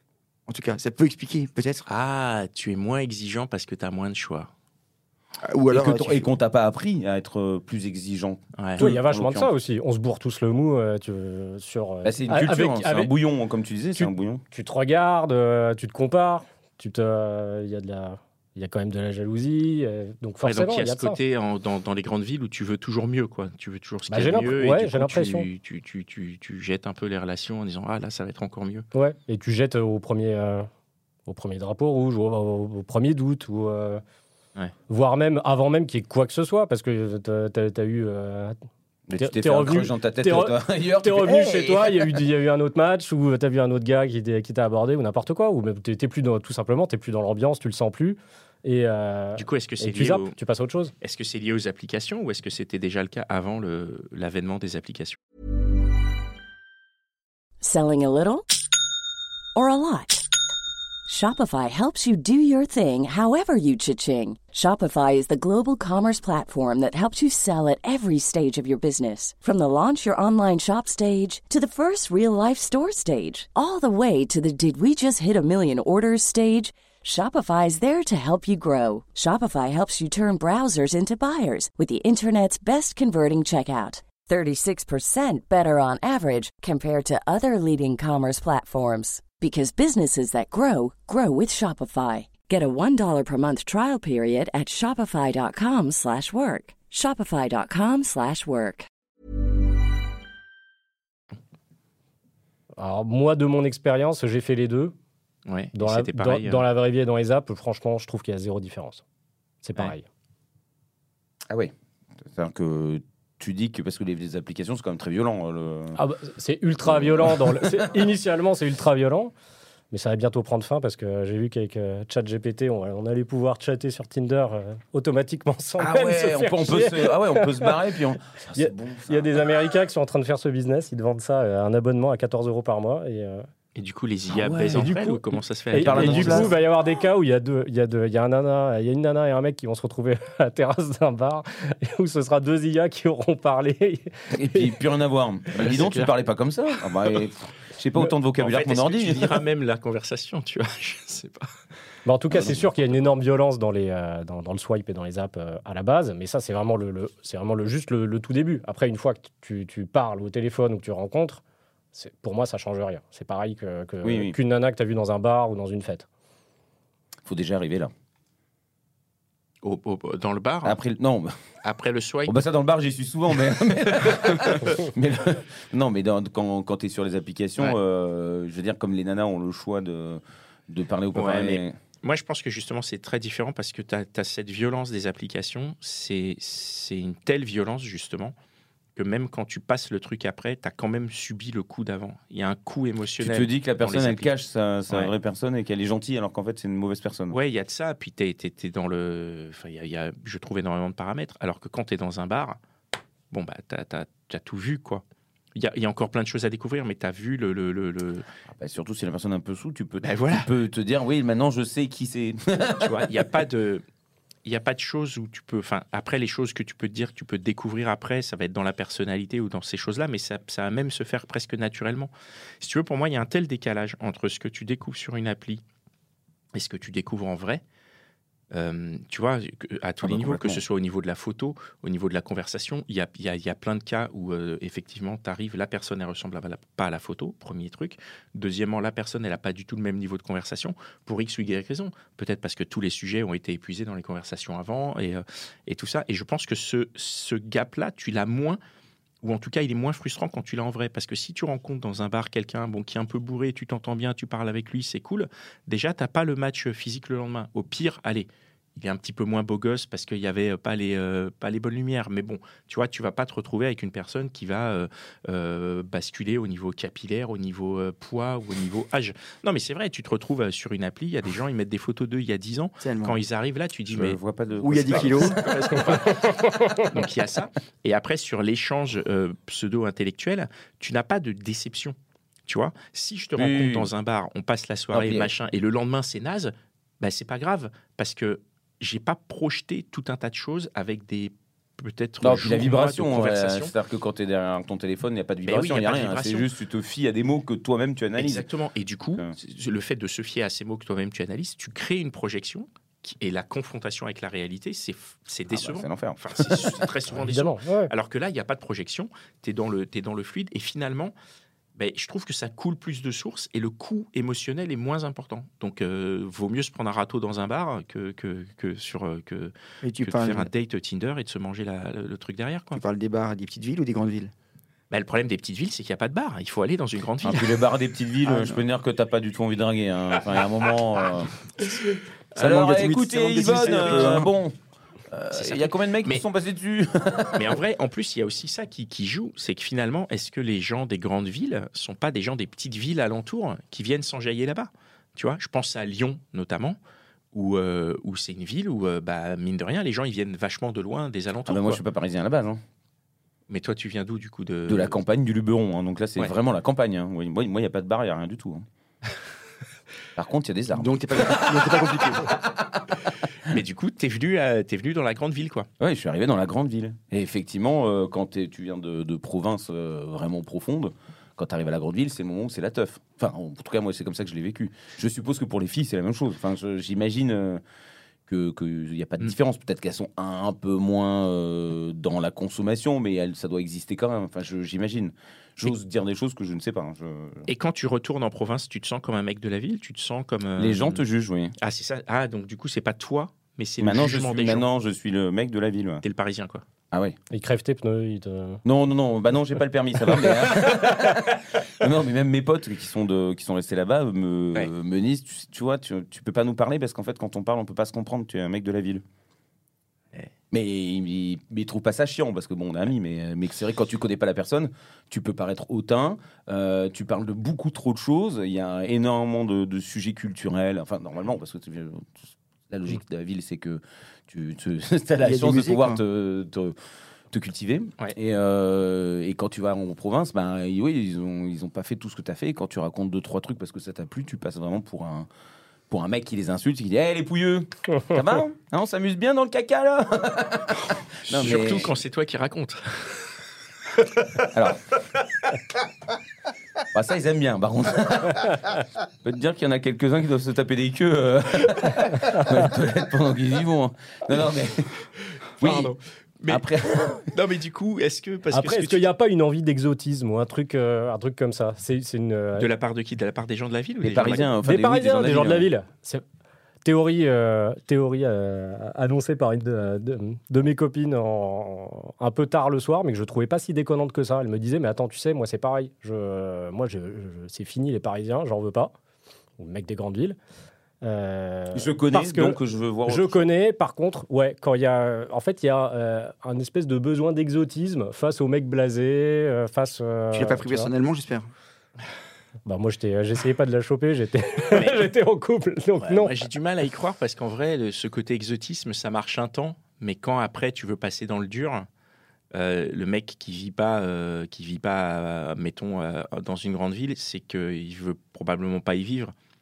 En tout cas, ça peut expliquer peut-être. Ah, tu es moins exigeant parce que t'as moins de choix. Ou alors, et euh, tu- et qu'on t'a pas appris à être euh, plus exigeant. Ouais. Il y a en vachement de ça aussi. On se bourre tous le mou euh, tu, sur. euh, Bah, c'est une avec- culture, hein, c'est un bouillon, comme tu disais, c'est Tu- un bouillon. tu te regardes, euh, tu te compares, tu te, il y a de la, il y a quand même de la jalousie, euh, donc Ouais, forcément donc il y a il y a ce de côté en- dans, dans les grandes villes où tu veux toujours mieux, quoi. Tu veux toujours ce Bah, qu'il y a mieux. ouais, j'ai l'impression. Tu, tu, tu, tu, tu jettes un peu les relations en disant Ah là, ça va être encore mieux. Ouais, et tu jettes au premier, euh, au premier drapeau rouge, ou au, au- au premier doute, ou euh, Ouais. voire même avant même qu'il y ait quoi que ce soit, parce que t'as- t'as t'as eu, euh, Mais T'es- tu t'es fait revenu- dans ta tête t'es tu revenu hey chez toi, il y, a eu, il y a eu un autre match, ou t'as vu un autre gars qui t'a abordé, ou n'importe quoi, ou même t'es t'es plus dans, tout simplement, t'es plus dans l'ambiance, tu le sens plus, et, euh, Du coup, est-ce que c'est tu lié, zappes, au- tu passes à autre chose. est-ce que c'est lié aux applications ou est-ce que c'était déjà le cas avant le- l'avènement des applications? Selling a little or a lot? Shopify helps you do your thing however you cha-ching. Shopify is the global commerce platform that helps you sell at every stage of your business. From the launch your online shop stage to the first real life store stage, all the way to the did we just hit a million orders stage. Shopify is there to help you grow. Shopify helps you turn browsers into buyers with the internet's best converting checkout. 36% better on average compared to other leading commerce platforms because businesses that grow grow with Shopify. Get a $1 per month trial period at shopify.com/work. slash work. shopify.com/work. slash work. Alors moi, de mon expérience, j'ai fait les deux. Ouais, Dans la, c'était dans- pareil. dans euh, la vraie vie et dans les apps, franchement, je trouve qu'il y a zéro différence. C'est Ouais. pareil. Ah oui. C'est-à-dire que tu dis que parce que les, les applications, c'est quand même très violent. le- Ah bah, c'est ultra violent. Dans le- c'est- Initialement, c'est ultra violent. Mais ça va bientôt prendre fin parce que j'ai vu qu'avec euh, ChatGPT, on, on allait pouvoir chatter sur Tinder euh, automatiquement sans Ah même se ouais, on faire peut, on peut chier. se, ah ouais, on peut se barrer puis on. Il y a- des Américains qui sont en train de faire ce business. Ils te vendent ça, euh, un abonnement à 14 euros par mois. Et, euh, Et du coup, les IA Ah ouais. baisent Et entre du elles coup- ou comment ça se fait et, et à du coup, il va y avoir des cas où il y a, deux, il y a, deux, il y a un nana, il y a une nana et un mec qui vont se retrouver à la terrasse d'un bar et où ce sera deux IA qui auront parlé. Et puis plus rien à voir. Mais dis donc, tu parlais pas comme ça. Ah bah, et- Je sais pas autant de En vocabulaire fait, que mon ordi. tu liras même la conversation, tu vois Je sais pas. Mais en tout cas, c'est sûr qu'il y a une énorme violence dans, les, euh, dans, dans le swipe et dans les apps euh, à la base. Mais ça, c'est vraiment, le, le- c'est vraiment le, juste le, le tout début. Après, une fois que tu, tu parles au téléphone ou que tu rencontres, pour moi, ça change rien. C'est pareil que, que- Oui, oui. qu'une nana que tu as vue dans un bar ou dans une fête. Faut déjà arriver là. Au- au- dans le bar, Après, le- non, après le swipe, Oh, bah ça dans le bar j'y suis souvent, mais, mais, mais le- non, mais dans- quand, quand tu es sur les applications, Ouais. euh, je veux dire comme les nanas ont le choix de, de parler ou pas Ouais, parler. mais- Moi, je pense que justement, c'est très différent parce que tu as, cette violence des applications. C'est c'est une telle violence, justement, que même quand tu passes le truc après, tu as quand même subi le coup d'avant. Il y a un coup Tu émotionnel. te dis que la personne elle cache sa, sa Ouais. vraie personne et qu'elle est gentille alors qu'en fait c'est une mauvaise personne. Ouais, il y a de ça. Puis tu es, dans le. Enfin, y a- y a, je trouve énormément de paramètres. Alors que quand tu es dans un bar, bon, bah, tu as, tout vu, quoi. Il y a, il y a encore plein de choses à découvrir, mais tu as vu le. le, le- le- Ah bah, surtout si la personne est un peu sous, tu peux, voilà. tu peux te dire oui maintenant je sais qui c'est. tu vois, il n'y a pas de. Il y a pas de choses où tu peux. Enfin, après, les choses que tu peux te dire, que tu peux découvrir après, ça va être dans la personnalité ou dans ces choses-là, mais ça, ça va même se faire presque naturellement. Si tu veux, pour moi, il y a un tel décalage entre ce que tu découvres sur une appli et ce que tu découvres en vrai. Euh, tu vois, à tous Ah les bah, niveaux, que ce soit au niveau de la photo, au niveau de la conversation, il y a, il y a- il y a plein de cas où euh, effectivement, tu arrives, la personne, elle ressemble à la- pas à la photo, premier truc. Deuxièmement, la personne, elle n'a pas du tout le même niveau de conversation, pour X ou Y raison. Peut-être parce que tous les sujets ont été épuisés dans les conversations avant et, euh, et tout ça. Et je pense que ce, ce gap-là, tu l'as moins, ou en tout cas, il est moins frustrant quand tu l'as en vrai. Parce que si tu rencontres dans un bar quelqu'un bon, qui est un peu bourré, tu t'entends bien, tu parles avec lui, c'est cool, déjà, tu pas le match physique le lendemain. Au pire, allez. Il est un petit peu moins beau gosse parce qu'il n'y avait pas les, euh, pas les bonnes lumières. Mais bon, tu vois, tu vas pas te retrouver avec une personne qui va euh, euh, basculer au niveau capillaire, au niveau euh, poids ou au niveau âge. Non, mais c'est vrai, tu te retrouves euh, sur une appli, il y a des gens, ils mettent des photos d'eux il y a 10 ans. Tellement. Quand ils arrivent là, tu dis, Je mais vois pas de. Où il y a 10 kilos. donc il y a ça. Et après, sur l'échange euh, pseudo-intellectuel, tu n'as pas de déception. Tu vois, si je te Oui, rencontre oui. dans un bar, on passe la soirée, Ah, machin, et le lendemain c'est naze, bah c'est pas grave parce que j'ai pas projeté tout un tas de choses avec des peut-être Non, puis la vibration, ouais, c'est-à-dire que quand tu es derrière ton téléphone, il n'y a pas de oui, vibration, il il y a n'y a, rien. C'est juste, tu te fies à des mots que toi-même tu analyses. Exactement. Et du coup, Euh. le fait de se fier à ces mots que toi-même tu analyses, tu crées une projection qui- et la confrontation avec la réalité, c'est Ah bah, décevant. c'est l'enfer. Enfin, c'est très souvent décevant. Ouais. Alors que là, il n'y a pas de projection, tu es, dans le- t'es dans le fluide et finalement, ben, je trouve que ça coule plus de sources et le coût émotionnel est moins important. Donc, euh, vaut mieux se prendre un râteau dans un bar que, que, que sur, euh, que, Et tu que de parles, faire un date Tinder et de se manger la- le, le truc derrière. Quoi. tu parles des bars des petites villes ou des grandes villes? Ben, le problème des petites villes, c'est qu'il n'y a pas de bar. Il faut aller dans une grande Ah, ville. puis les bars des petites villes, Ah, je non. peux dire que t'as pas du tout envie de draguer. hein. Enfin, il y a un moment. euh, Ça Alors, écoutez, Yvonne, euh, bon. Euh, Il y a combien de mecs Mais- qui sont passés dessus Mais en vrai, en plus, il y a aussi ça qui, qui joue, c'est que finalement, est-ce que les gens des grandes villes sont pas des gens des petites villes alentours qui viennent s'enjailler là-bas? Tu vois, je pense à Lyon notamment, où, euh, où c'est une ville où, euh, bah, mine de rien, les gens ils viennent vachement de loin des Ah alentours. bah, Moi, quoi. je suis pas parisien à la base. hein. Mais toi, tu viens d'où du coup de... De la campagne du Luberon. hein. Donc là, c'est Ouais. vraiment la campagne. hein. Moi, il n'y a pas de bar, il n'y a rien du tout. hein. Par contre, il y a des arbres. Donc t'es pas, pas compliqué. Mais du coup, t'es venu, à- t'es venu dans la grande ville, quoi. Oui, je suis arrivé dans la grande ville. Et effectivement, euh, quand tu viens de, de province euh, vraiment profonde, quand tu arrives à la grande ville, c'est le moment où c'est la teuf. Enfin, en tout cas, moi, c'est comme ça que je l'ai vécu. Je suppose que pour les filles, c'est la même chose. Enfin, j'imagine euh, que qu'il n'y a pas de Mm. différence. Peut-être qu'elles sont un, un peu moins euh, dans la consommation, mais elles, ça doit exister quand même. Enfin, j'imagine. J'ose dire des choses que je ne sais pas. hein. Je- Et quand tu retournes en province, tu te sens comme un mec de la ville? Tu te sens comme... euh, Les gens te jugent, oui. Ah, c'est ça. Ah, donc du coup, c'est pas toi, mais c'est le Maintenant je, suis, des maintenant, je suis le mec de la ville. ouais. T'es le parisien, quoi. Ah ouais. Il crève tes pneus. il te- Non, non, non, bah non, j'ai pas le permis, ça va. mais, hein. non, mais même mes potes qui sont, de, qui sont restés là-bas me, Ouais. me disent, tu, tu vois, tu, tu peux pas nous parler parce qu'en fait, quand on parle, on peut pas se comprendre. Tu es un mec de la ville. Mais ils trouvent pas ça chiant parce que bon, on est amis, mais, mais c'est vrai que quand tu connais pas la personne, tu peux paraître hautain. euh, tu parles de beaucoup trop de choses. Il y a énormément de, de sujets culturels. Enfin, normalement, parce que tu- la logique de la ville, c'est que tu, tu as la chance de pouvoir quoi. te, te, te cultiver. Ouais. Et, euh, et quand tu vas en province, ben oui, ils ont, ils ont pas fait tout ce que tu as fait. Et quand tu racontes deux, trois trucs parce que ça t'a plu, tu passes vraiment pour un, pour un mec qui les insulte, qui dit Hé les pouilleux, ça va hein? On s'amuse bien dans le caca là Non, mais- Surtout quand c'est toi qui racontes. Alors. Bah, ça, ils aiment bien, par contre. Je peux te dire qu'il y en a quelques-uns qui doivent se taper des queues euh, dans les toilettes pendant qu'ils y vont. hein. Non, non, mais. Oui, Pardon. Mais, après. non, mais du coup, est-ce que. Parce Après, que, est-ce qu'il n'y a pas une envie d'exotisme ou un truc, euh, un truc comme ça? C'est c'est une. euh, De la part de qui? De la part des gens de la ville ou Les des gens de la- Parisiens, enfin, des oui, Parisiens, des gens de la hein. ville. Théorie, euh, théorie euh, annoncée par une de, de- de mes copines en- un peu tard le soir, mais que je trouvais pas si déconnante que ça. Elle me disait, mais attends, tu sais, moi c'est pareil. Je, moi, je, je- c'est fini les Parisiens, j'en veux pas. Ou le mec des grandes villes. Euh, Je connais, parce que donc je veux voir. je connais, par contre, ouais, quand il y a, en fait, il y a euh, un espèce de besoin d'exotisme face aux mecs blasés, euh, face. euh, Tu l'as pas pris personnellement, j'espère? Bah moi, j'étais, j'essayais pas de la choper, j'étais, en couple, donc Ouais, non. J'ai du mal à y croire parce qu'en vrai, le- ce côté exotisme, ça marche un temps, mais quand après tu veux passer dans le dur, euh, le mec qui vit pas, euh, qui vit pas, euh, mettons, euh, dans une grande ville, c'est qu'il veut probablement pas y vivre.